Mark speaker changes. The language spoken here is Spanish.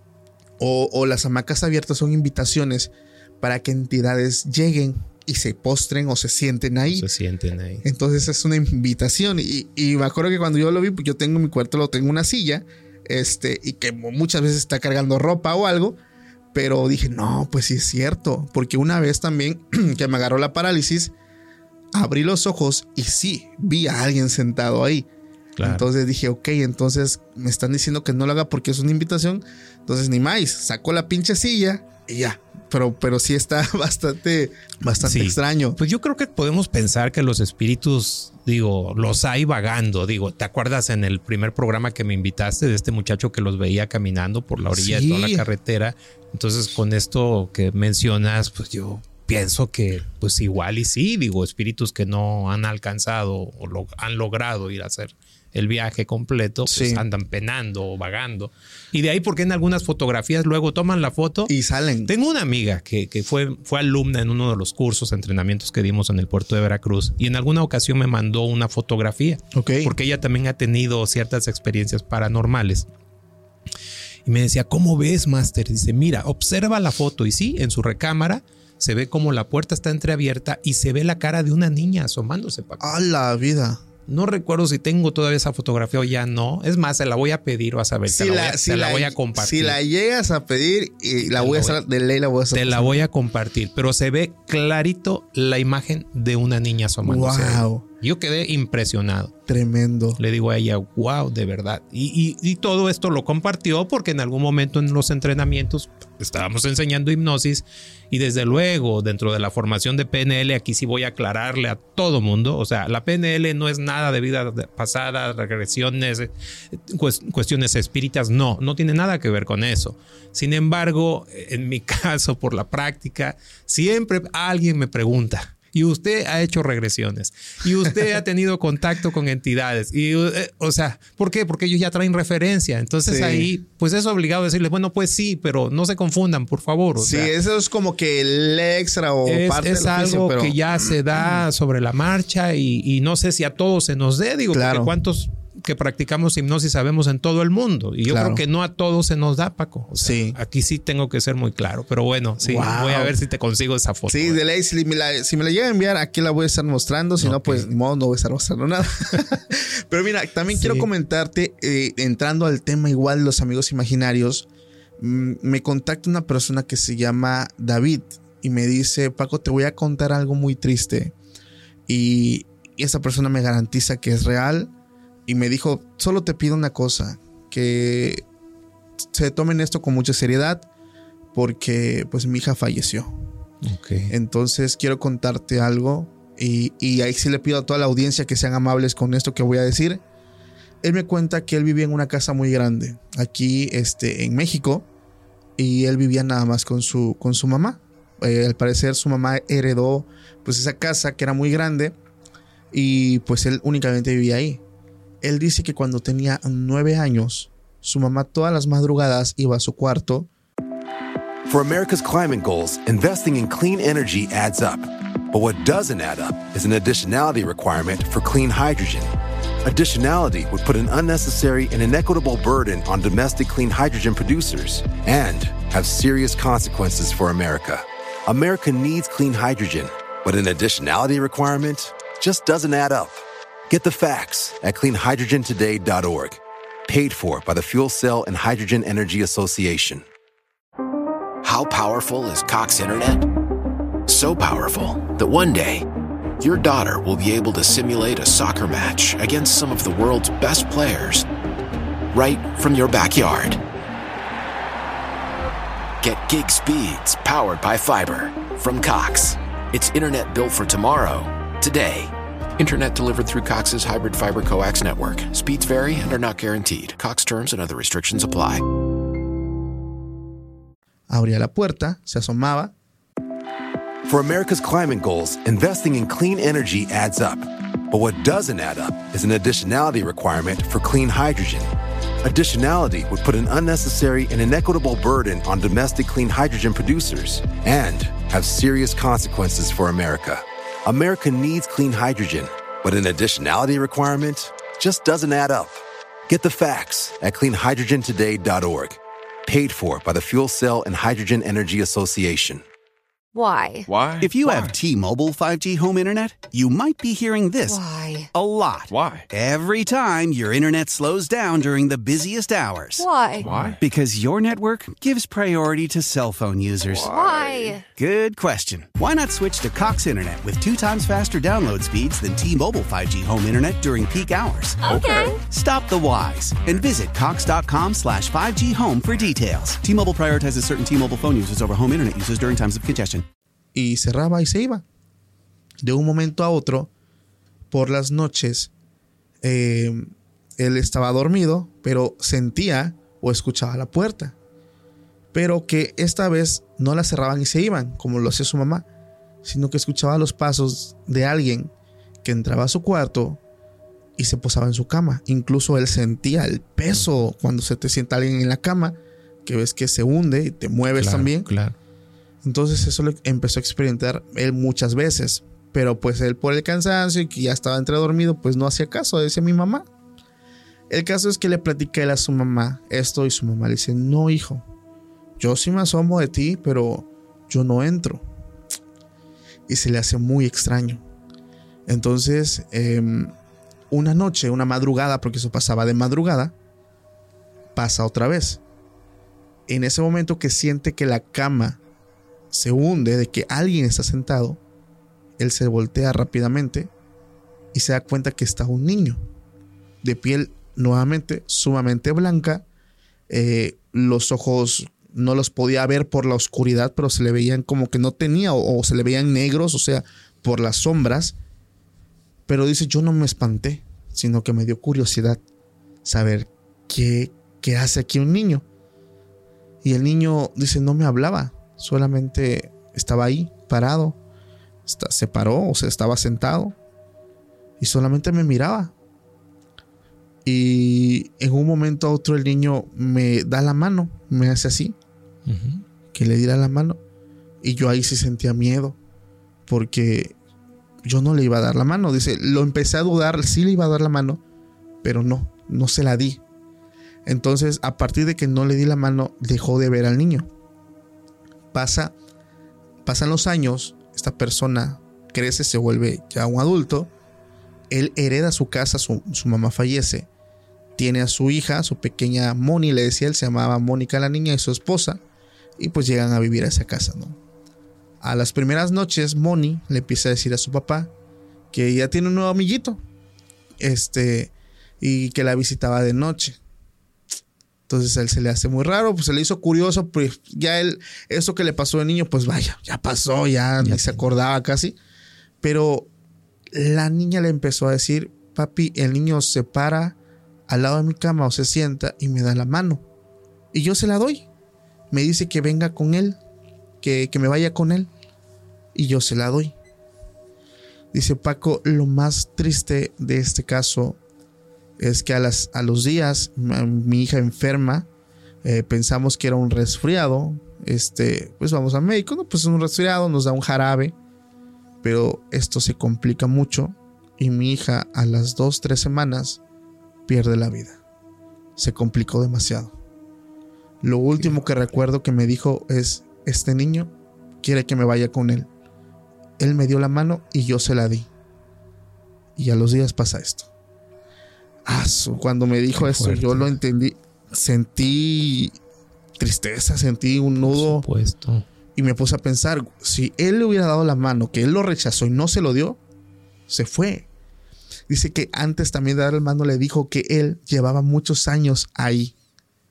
Speaker 1: o, o las hamacas abiertas son invitaciones para que entidades lleguen y se postren o se sienten ahí.
Speaker 2: se sienten ahí.
Speaker 1: Entonces es una invitación. Y, y me acuerdo que cuando yo lo vi, pues yo tengo en mi cuarto, lo tengo una silla, este, y que muchas veces está cargando ropa o algo. Pero dije, no, pues sí es cierto. Porque una vez también que me agarró la parálisis, abrí los ojos y sí, vi a alguien sentado ahí.
Speaker 2: Claro.
Speaker 1: Entonces dije, ok, entonces me están diciendo que no lo haga porque es una invitación. Entonces ni más, sacó la pinche silla y ya. Pero, pero sí está bastante, bastante
Speaker 2: Sí.
Speaker 1: extraño.
Speaker 2: Pues yo creo que podemos pensar que los espíritus, digo, los hay vagando. Digo, ¿te acuerdas en el primer programa que me invitaste de este muchacho que los veía caminando por la orilla de toda la carretera? Entonces, con esto que mencionas, pues yo pienso que, pues igual y sí, digo, espíritus que no han alcanzado o lo han logrado ir a hacer el viaje completo, pues
Speaker 1: Sí.
Speaker 2: andan penando o vagando. Y de ahí, porque en algunas fotografías luego toman la foto
Speaker 1: Y salen.
Speaker 2: tengo una amiga que, que fue, fue alumna en uno de los cursos, entrenamientos que dimos en el puerto de Veracruz y en alguna ocasión me mandó una fotografía
Speaker 1: Ok.
Speaker 2: porque ella también ha tenido ciertas experiencias paranormales. Y me decía, ¿cómo ves, Master? Dice, mira, observa la foto y sí, en su recámara se ve como la puerta está entreabierta y se ve la cara de una niña asomándose. Paco.
Speaker 1: A la vida.
Speaker 2: No recuerdo si tengo todavía esa fotografía o ya no. Es más, se la voy a pedir, vas a ver. te la, voy, a, te la voy a compartir.
Speaker 1: Si la llegas a pedir y la
Speaker 2: Te
Speaker 1: voy a
Speaker 2: voy
Speaker 1: hacer de ley, la voy a hacer.
Speaker 2: Te la voy a compartir, pero se ve clarito la imagen de una niña asomándose.
Speaker 1: Wow.
Speaker 2: Yo quedé impresionado.
Speaker 1: Tremendo.
Speaker 2: Le digo a ella, wow, de verdad. Y, y, y, todo esto lo compartió porque en algún momento en los entrenamientos estábamos enseñando hipnosis y desde luego dentro de la formación de PNL, aquí sí voy a aclararle a todo mundo, o sea, la PNL no es nada de vida pasada, regresiones, cuestiones espíritas, no, no tiene nada que ver con eso. Sin embargo, en mi caso, por la práctica, siempre alguien me pregunta, y usted ha hecho regresiones y usted ha tenido contacto con entidades y eh, o sea, ¿por qué? Porque ellos ya traen referencia. Entonces sí. ahí pues es obligado decirles, bueno, pues sí, pero no se confundan, por favor. O
Speaker 1: sí,
Speaker 2: sea,
Speaker 1: eso es como que el extra o
Speaker 2: es,
Speaker 1: parte
Speaker 2: es algo
Speaker 1: pero...
Speaker 2: que ya se da sobre la marcha y, y, no sé si a todos se nos dé, digo,
Speaker 1: Claro.
Speaker 2: porque cuántos que practicamos hipnosis sabemos en todo el mundo y yo
Speaker 1: Claro.
Speaker 2: creo que no a todos se nos da, Paco. O sea,
Speaker 1: Sí.
Speaker 2: Aquí sí tengo que ser muy claro, pero bueno, sí,
Speaker 1: Wow.
Speaker 2: voy a ver si te consigo esa foto.
Speaker 1: Sí, de ley, si me, la, si me la llega a enviar, aquí la voy a estar mostrando. Si no, pues modo, no voy a estar mostrando nada. Pero mira, también
Speaker 2: Sí.
Speaker 1: quiero comentarte, eh, entrando al tema igual los amigos imaginarios, mm, me contacta una persona que se llama David y me dice, Paco, te voy a contar algo muy triste. Y, y esa persona me garantiza que es real y me dijo, solo te pido una cosa, que se tomen esto con mucha seriedad porque pues mi hija falleció. Entonces quiero contarte algo y, y ahí sí le pido a toda la audiencia que sean amables con esto que voy a decir. Él me cuenta que él vivía en una casa muy grande aquí este, en México y él vivía nada más con su, con su mamá. Eh, al parecer su mamá heredó pues esa casa que era muy grande y pues él únicamente vivía ahí. Él dice que cuando tenía nueve años, su mamá todas las madrugadas iba a su cuarto
Speaker 3: For America's climate goals, investing in clean energy adds up. But what doesn't add up is an additionality requirement for clean hydrogen. Additionality would put an unnecessary and inequitable burden on domestic clean hydrogen producers and have serious consequences for America. America needs clean hydrogen, but an additionality requirement just doesn't add up. Get the facts at cleanhydrogentoday.org. Paid for by the Fuel Cell and Hydrogen Energy Association.
Speaker 4: How powerful is Cox Internet? So powerful that one day, your daughter will be able to simulate a soccer match against some of the world's best players right from your backyard. Get gig speeds powered by fiber from Cox. It's internet built for tomorrow, today. Internet delivered through Cox's hybrid fiber coax network. Speeds vary and are not guaranteed. Cox terms and other restrictions apply.
Speaker 1: abría la puerta, se asomaba
Speaker 3: For America's climate goals, investing in clean energy adds up. But what doesn't add up is an additionality requirement for clean hydrogen. Additionality would put an unnecessary and inequitable burden on domestic clean hydrogen producers and have serious consequences for America. America needs clean hydrogen, but an additionality requirement just doesn't add up. Get the facts at cleanhydrogentoday.org. Paid for by the Fuel Cell and Hydrogen Energy Association.
Speaker 5: Why?
Speaker 6: Why?
Speaker 7: If you have T-Mobile 5G home internet, you might be hearing this
Speaker 5: Why?
Speaker 7: a lot.
Speaker 6: Why?
Speaker 7: Every time your internet slows down during the busiest hours.
Speaker 5: Why?
Speaker 6: Why?
Speaker 7: Because your network gives priority to cell phone users.
Speaker 5: Why?
Speaker 7: Good question. Why not switch to Cox Internet with two times faster download speeds than T-Mobile 5G home internet during peak hours?
Speaker 5: Okay.
Speaker 7: Stop the whys and visit cox.com slash 5G home for details. T-Mobile prioritizes certain T-Mobile phone users over home internet users during times of congestion.
Speaker 1: Y cerraba y se iba. De un momento a otro, por las noches, eh, él estaba dormido, pero sentía o escuchaba la puerta. Pero que esta vez no la cerraban y se iban, como lo hacía su mamá, sino que escuchaba los pasos de alguien que entraba a su cuarto y se posaba en su cama. Incluso él sentía el peso cuando se te sienta alguien en la cama, que ves que se hunde y te mueves
Speaker 2: Claro,
Speaker 1: también.
Speaker 2: Claro.
Speaker 1: Entonces eso lo empezó a experimentar él muchas veces. Pero pues él por el cansancio y que ya estaba entre dormido, pues no hacía caso, decía mi mamá. El caso es que le platica él a su mamá esto y su mamá le dice, no hijo, yo sí me asomo de ti, pero yo no entro. Y se le hace muy extraño. Entonces, em, una noche, una madrugada, porque eso pasaba de madrugada, pasa otra vez. En ese momento que siente que la cama se hunde, de que alguien está sentado, él se voltea rápidamente y se da cuenta que está un niño de piel nuevamente sumamente blanca, eh, los ojos no los podía ver por la oscuridad, pero se le veían como que no tenía o, se le veían negros, o sea, por las sombras. Pero dice, yo no me espanté, sino que me dio curiosidad saber qué, qué hace aquí un niño. Y el niño dice, no me hablaba, solamente estaba ahí, parado. Se paró, o sea, estaba sentado. Y solamente me miraba. Y en un momento a otro el niño me da la mano, me hace así, que le diera la mano. Y yo ahí sí sentía miedo, porque yo no le iba a dar la mano. Dice, lo empecé a dudar, sí le iba a dar la mano, pero no, no se la di. Entonces, a partir de que no le di la mano, dejó de ver al niño. Pasa, pasan los años, esta persona crece, se vuelve ya un adulto él hereda su casa, su, mamá fallece, tiene a su hija, su pequeña Moni, le decía, él se llamaba Mónica la niña y su esposa, y pues llegan a vivir a esa casa, ¿no? A las primeras noches, Moni le empieza a decir a su papá que ya tiene un nuevo amiguito, este, y que la visitaba de noche. Entonces a él se le hace muy raro, pues se le hizo curioso, pues ya él, eso que le pasó de niño, pues vaya, ya pasó, ya, ya ni se acordaba casi. Pero la niña le empezó a decir, papi, el niño se para al lado de mi cama o se sienta y me da la mano. Y yo se la doy. Me dice que venga con él, que, me vaya con él. Y yo se la doy. Dice Paco, lo más triste de este caso es que a, los días mi hija enferma, eh, pensamos que era un resfriado, este, pues vamos al médico, no, pues es un resfriado, nos da un jarabe pero esto se complica mucho y mi hija a las dos, tres semanas pierde la vida. Se complicó demasiado. Lo último que recuerdo que me dijo es, este niño quiere que me vaya con él. Él me dio la mano y yo se la di. Y a los días pasa esto. Cuando me dijo esto, yo lo entendí. Sentí tristeza, sentí un nudo.
Speaker 2: Por supuesto
Speaker 1: y me puse a pensar, si él le hubiera dado la mano, que él lo rechazó y no se lo dio, se fue. Dice que antes también de dar la mano le dijo que él llevaba muchos años ahí,